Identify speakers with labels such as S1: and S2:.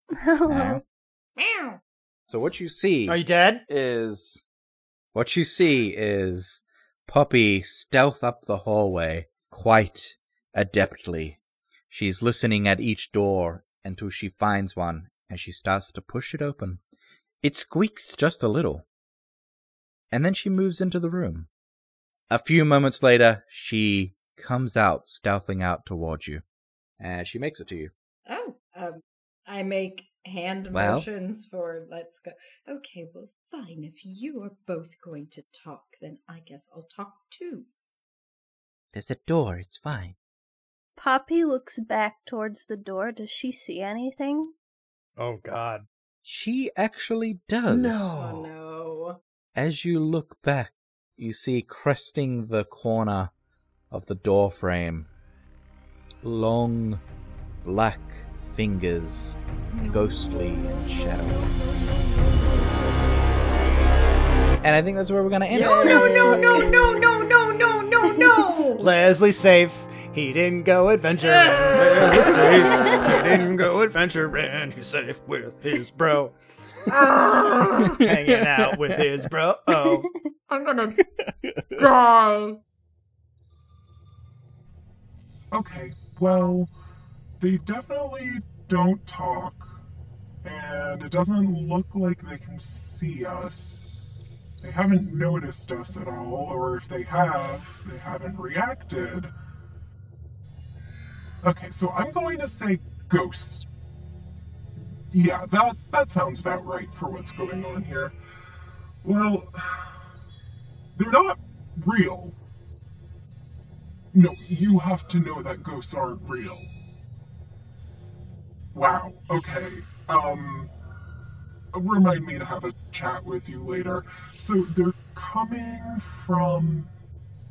S1: Now. So what you see
S2: are you dead?
S1: is what you see is Poppy stealth up the hallway quite adeptly. She's listening at each door until she finds one and she starts to push it open. It squeaks just a little. And then she moves into the room. A few moments later, she comes out, stealthing out towards you. And she makes it to you.
S3: Oh, um, I make hand
S1: Well?
S3: motions for let's go. Okay, well, fine. If you are both going to talk, then I guess I'll talk too.
S1: There's a door, it's fine.
S4: Poppy looks back towards the door. Does she see anything?
S2: Oh God.
S1: She actually does.
S2: No.
S3: Oh no.
S1: As you look back, you see cresting the corner of the door frame long black fingers, ghostly and shadowy. And I think that's where we're gonna end
S3: No, no, no, no, no, no, no, no, no, no.
S2: Leslie's safe. He didn't go adventuring. Leslie's safe. He didn't go adventuring. He's safe with his bro. Ah. Hanging out with his bro. Oh.
S3: I'm gonna die.
S5: Okay, well, they definitely don't talk, and it doesn't look like they can see us. They haven't noticed us at all, or if they have, they haven't reacted. Okay, so I'm going to say ghosts. Yeah, that that sounds about right for what's going on here. Well, they're not real. No, you have to know that ghosts aren't real. Wow, okay. Um remind me to have a chat with you later. So they're coming from